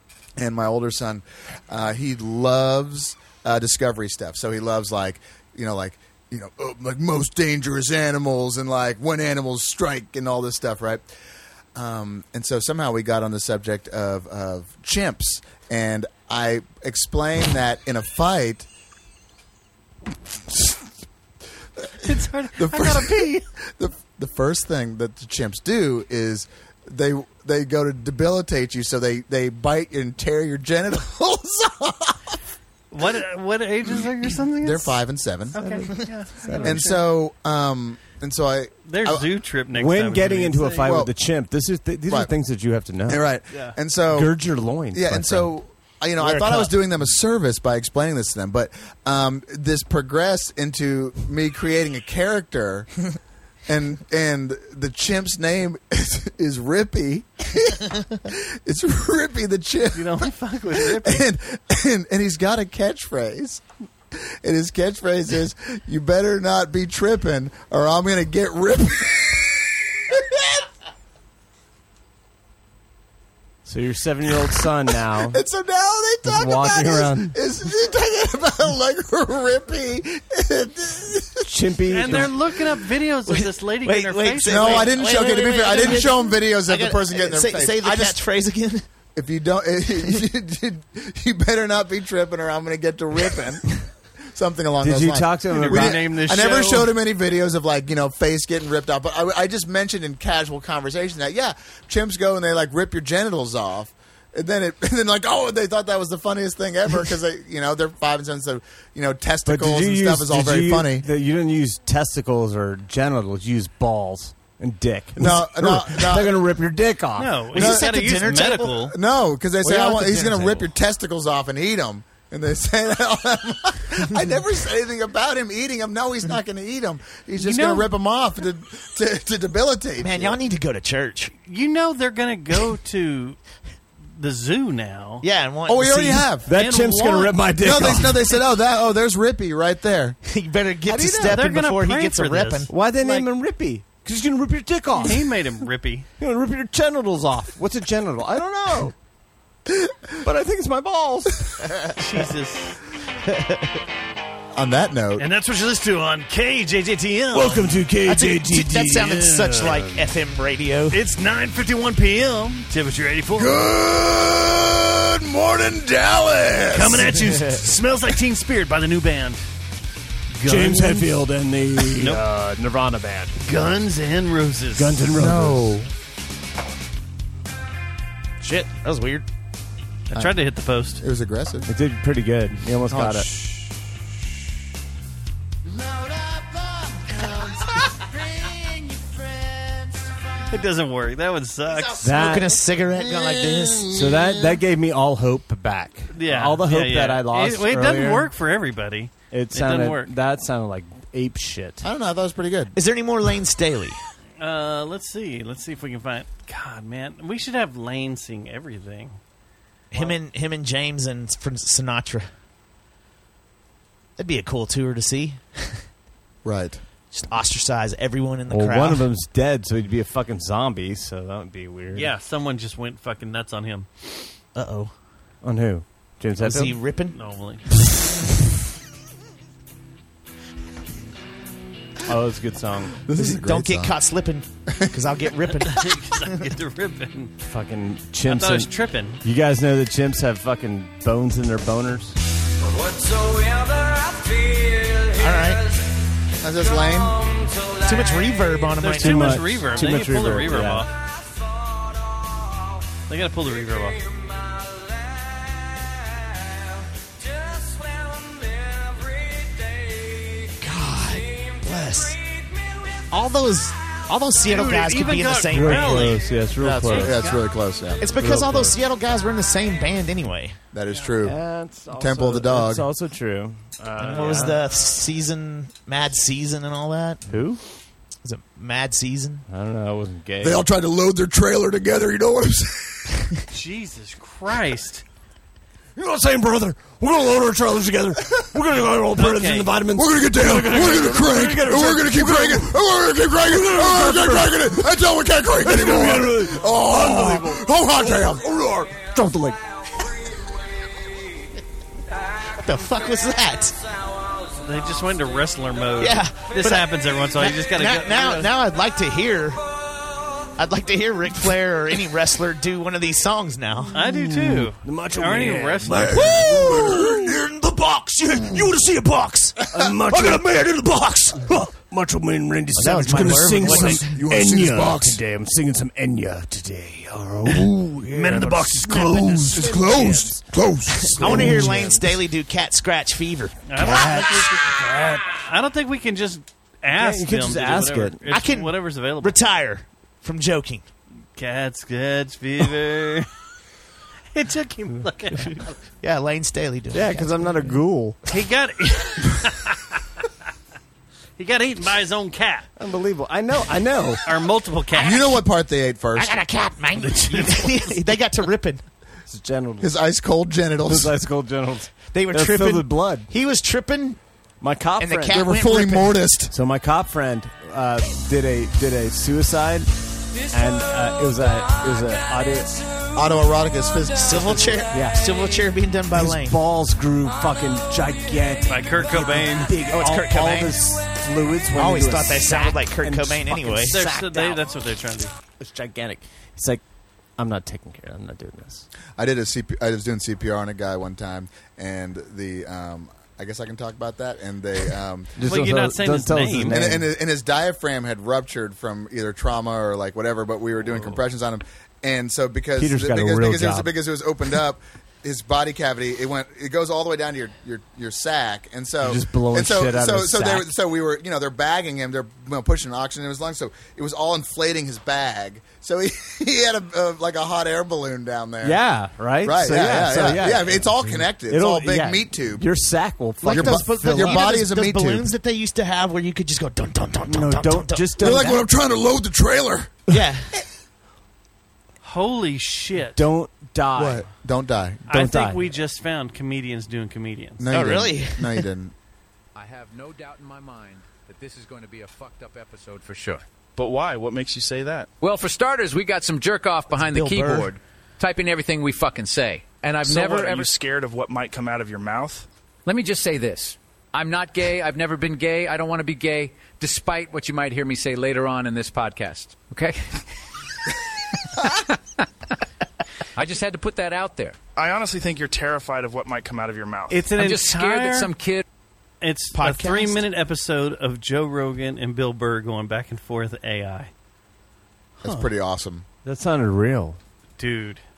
and my older son, uh, he loves uh, discovery stuff. So he loves like you know like you know uh, like most dangerous animals and like when animals strike and all this stuff, right? Um, and so somehow we got on the subject of of chimps, and I explained that in a fight. it's hard. The I first- gotta pee. the the first thing that the chimps do is they they go to debilitate you, so they they bite and tear your genitals. What what ages are your sons? again? They're five and seven, Okay. yeah. and so um and so I Their I- zoo trip next time. when is getting gonna be into a insane. fight Well- with the chimp, this is th- these are Right. things that you have to know. You're right, Yeah. and so Gird your loins. Yeah, my and friend. so uh, you know, Wear I a thought I was cup. doing them a service by explaining this to them, but um, this progressed into me creating a character, and and the chimp's name is, is Rippy. it's Rippy the chimp. You don't fuck with Rippy. and, and and he's got a catchphrase. And his catchphrase is, "You better not be tripping, or I'm gonna get ripped." So your seven year old son now. And so now they talk about walking his- around. Is, they talking about like Rippy. Chimpy. And they're looking up videos of this lady wait, getting her wait, face. say- no, wait, I didn't wait, show. wait, okay, to be wait, fair, I wait, didn't wait. show him videos I of the gotta- person getting their say, face. say the I just, catchphrase again. if you don't, you, better not be tripping, or I'm going to get to ripping. Something along Did those you lines. talk to him We about- didn't- Rename this I never show. showed him any videos of like you know face getting ripped off, but I, I just mentioned in casual conversation that yeah, chimps go and they like rip your genitals off, And then it, and then like, oh, they thought that was the funniest thing ever because they, you know, they're five and seven, so you know, testicles But did and you use, stuff is all did very you, funny. that you didn't use testicles or genitals. You used balls and dick. No, no, no. They're gonna rip your dick off. No, Is this at the dinner table? No, because they Well, say yeah, I at want, the he's dinner going to rip table. your testicles off and eat them. And they say that all that. I never said anything about him eating them. No, he's not going to eat them. He's You just know- going to rip them off to, to, to debilitate. Man, you. y'all need to go to church. You know they're gonna go to the zoo now. Yeah, and want Oh, we already have. And want- No, they, no, they said, oh, that, oh, there's Rippy right there. you better How get do to you know? They're stepping gonna before he pray gets a for this. ripping. Why they name him Rippy? Because he's gonna rip your dick off. He made him rippy. You're gonna rip your genitals off. What's a genital? I don't know. but I think it's my balls. Jesus. On that note, And that's what you listen to on KJJTL. Welcome to That's a- KJGG. that sounded such like FM radio. It's 9.51 p.m. Temperature 84. Good morning, Dallas. Coming at you. s- smells like Teen Spirit by the new band. James Guns- Hetfield and the Nope. uh, Nirvana band. Guns and Roses. Guns and Roses. No. Shit, that was weird. I tried to hit the post. It was aggressive. It did pretty good. You Oh, almost got it. It doesn't work. That one sucks. That- Mm. Smoking a cigarette, going like this. So that that gave me all hope back. Yeah. all the hope yeah, yeah. that I lost. It, well, it doesn't earlier, work for everybody. It it sounded doesn't work. that sounded like ape shit. I don't know. I thought it was pretty good. Is there any more Lane Staley? Uh, let's see. Let's see if we can find. God, man, we should have Lane sing everything. Him and him and James and from Sinatra. That'd be a cool tour to see. Right. Just ostracize everyone in the Well, crowd. one of them's dead, so he'd be a fucking zombie. So that would be weird. Yeah, someone just went fucking nuts on him. Uh oh. On who? James Was he Hetfield. ripping? Normally, Oh, it's a good song. This is a great Don't get song. caught slipping, because I'll get ripping. I get the ribbon. fucking I chimps. thought it was and- tripping. you guys know that chimps have fucking bones in their boners. Whatsoever I feel All right. That's just lame. Too much reverb on him There's right too, now. much, much- reverb. too they much gotta pull reverb, the reverb yeah. off. They gotta pull the reverb off. God bless. All those, all those Seattle Dude, it guys could even be in the got same really- band. Close, yes, real That's, close. yeah, it's really close. Yeah, It's because Real all those close. Seattle guys were in the same band anyway. that is true. That's also, Temple of the Dog. That's also true. Uh, And what was the season, Mad Season, and all that? who? Was it Mad Season? I don't know. I wasn't gay. They all tried to load their trailer together. You know what I'm saying? Jesus Christ! You're not saying, brother. We're gonna load our trailers together. We're gonna go all put it in Okay. the vitamins. We're gonna get down. We're gonna crank. And we're gonna keep cranking. And we're gonna keep cranking. And we're gonna keep cranking it until we can't crank anymore. Oh, oh, hot damn! Drop the link. What the fuck was that? They just went into wrestler mode. Yeah, this but I- happens every once in a while. You just gotta now, go, now, now I'd like to hear. I'd like to hear Ric Flair or any wrestler do one of these songs now. I do too. The Macho Are any Man. wrestlers? You're in the box. You, you want to see a box? I'm got a man in the box. Huh. Macho Man Randy that was Savage my going to Mervyn sing voice. some You wanna see this Enya box? today. I'm singing some Enya today. Oh, ooh, yeah, man in the box is closed. It's closed. Closed. I want to hear Lane Staley do Cat Scratch Fever. I don't, think we can, I don't think we can just ask you can them just to do ask whatever. it. It's I can- whatever's available. Retire from joking. Cat scratch fever. it took him like a- Yeah, Lane Staley doing. Yeah, Cat- because I'm not a ghoul. he got he got eaten by his own cat Unbelievable. I know. I know. or multiple cats. You know what part they ate I first? got a cat, man. they got to ripping. It's genitals. His ice cold genitals. Those ice cold genitals. They were They're tripping. filled with blood. He was tripping. My cop And the friend. cat They were went fully ripping. mortised. So my cop friend uh, did a did a suicide, and uh, it was a it was a audio. Autoerotic as physics. Civil chair. Yeah. Civil chair being done by His Lane. balls grew fucking gigantic. By Kurt Cobain. Big. Oh, it's all, Kurt All Cobain. his fluids. I Went always into a thought they sack sounded like Kurt and Cobain fucking anyway. They're- sacked they- out. that's what they're trying to do. It's gigantic. It's like, I'm not taking care. I'm not doing this. I did a CP- I was doing CPR on a guy one time, and the um, I I guess I can talk about that. And they um, Just Well, don't you're tell- not saying don't his tell us his name. name. And, and, his- and his diaphragm had ruptured from either trauma or like whatever. But we were doing compressions on him, and so because Peter's the- got a because, real because it was job. because it was opened up. His body cavity, it went, it goes all the way down to your your, your sack, and so You're just blowing Oh. and so, shit out of so, his so they sack. were- so we were, you know, they're bagging him, they're you know, pushing oxygen in his lungs, so it was all inflating his bag. So he, he had a, a like a hot air balloon down there. Yeah, right? Right. So, yeah, yeah, yeah, so, yeah. yeah. Yeah, I mean, it's all connected. It's It'll- all a big yeah. meat tube. Your sack will fuck Like up. those bu- fill your up. body those, is a those meat tube. balloons that they used to have where you could just go dun dun dun dun No, dun dun don't- dun. just They're don't like that. when I'm trying to load the trailer. Yeah. Holy shit! Don't die. What? Don't die. I Don't think die. we just found comedians doing comedians. Oh, No, you didn't. No, you didn't. I have no doubt in my mind that this is going to be a fucked up episode for sure. But why? What makes you say that? Well, for starters, we got some jerk off behind the Bill Burr. keyboard, typing everything we fucking say. And I've So never what, are ever you scared of what might come out of your mouth? Let me just say this. I'm not gay. I've never been gay. I don't want to be gay, despite what you might hear me say later on in this podcast. Okay? I just had to put that out there. I honestly think you're terrified of what might come out of your mouth. It's an I'm just scared that entire- some kid. It's a Podcast? three-minute episode of Joe Rogan and Bill Burr going back and forth AI. That's pretty awesome. That sounded real. Dude.